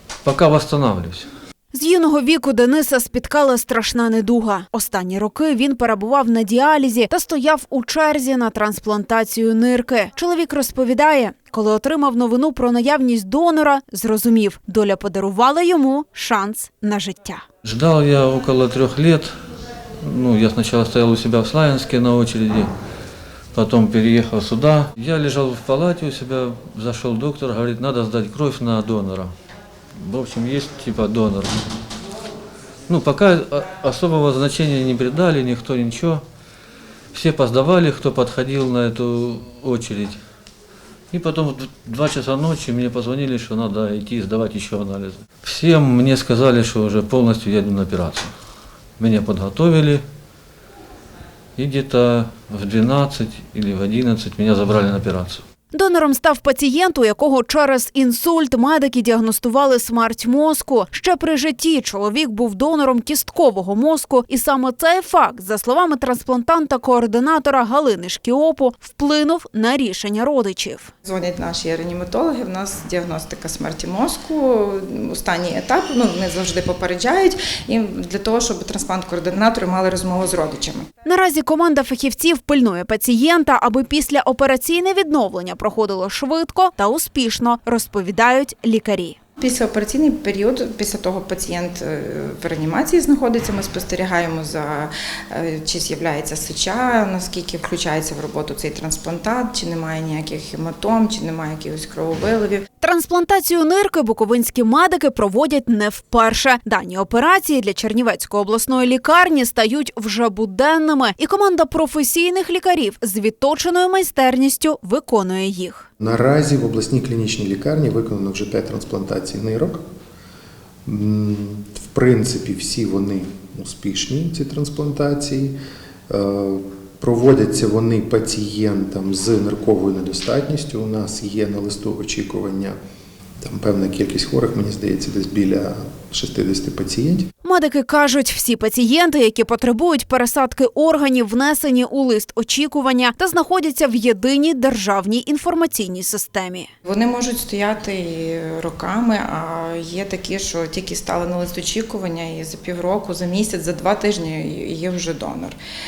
поки восстанавливаюсь. З юного віку Дениса спіткала страшна недуга. Останні роки він перебував на діалізі та стояв у черзі на трансплантацію нирки. Чоловік розповідає, коли отримав новину про наявність донора, зрозумів, доля подарувала йому шанс на життя. Ждал я около трех лет. Ну, я сначала стоял у себя в Славянске на очереди, потом переехал сюда. Я лежал в палате у себя, зашел доктор, говорит, надо сдать кровь на донора. В общем, есть типа донор. Ну, пока о- особого значения не придали, никто ничего. Все поздавали, кто подходил на эту очередь. И потом в два часа ночи мне позвонили, что надо идти сдавать еще анализы. Всем мне сказали, что уже полностью я иду на операцию. Меня подготовили. И где-то в 12 или в 11 меня забрали на операцию. Донором став пацієнт, у якого через інсульт медики діагностували смерть мозку. Ще при житті чоловік був донором кісткового мозку, і саме цей факт, за словами трансплантанта-координатора Галини Шкіопу, вплинув на рішення родичів. Дзвонять наші реаніматологи. В нас діагностика смерті мозку. Останній етап. Ну вони завжди попереджають і для того, щоб трансплант-координатори мали розмову з родичами. Наразі команда фахівців пильнує пацієнта, аби після операційне відновлення проходило швидко та успішно, розповідають лікарі. Післяопераційний період, після того пацієнт е, в реанімації знаходиться. Ми спостерігаємо за е, чи з'являється сеча, наскільки включається в роботу цей трансплантат, чи немає ніяких хематом, чи немає якихось крововиливів. Трансплантацію нирки буковинські медики проводять не вперше. Дані операції для Чернівецької обласної лікарні стають вже буденними, і команда професійних лікарів з відточеною майстерністю виконує їх. Наразі в обласній клінічній лікарні виконано вже 5 трансплантацій нирок. В принципі, всі вони успішні, ці трансплантації. Е, Проводяться вони пацієнтам з нирковою недостатністю. У нас є на листу очікування там певна кількість хворих, мені здається, десь біля 60 пацієнтів. Медики кажуть, всі пацієнти, які потребують пересадки органів, внесені у лист очікування та знаходяться в єдиній державній інформаційній системі. Вони можуть стояти роками, а є такі, що тільки стали на лист очікування, і за півроку, за місяць, за два тижні є вже донор.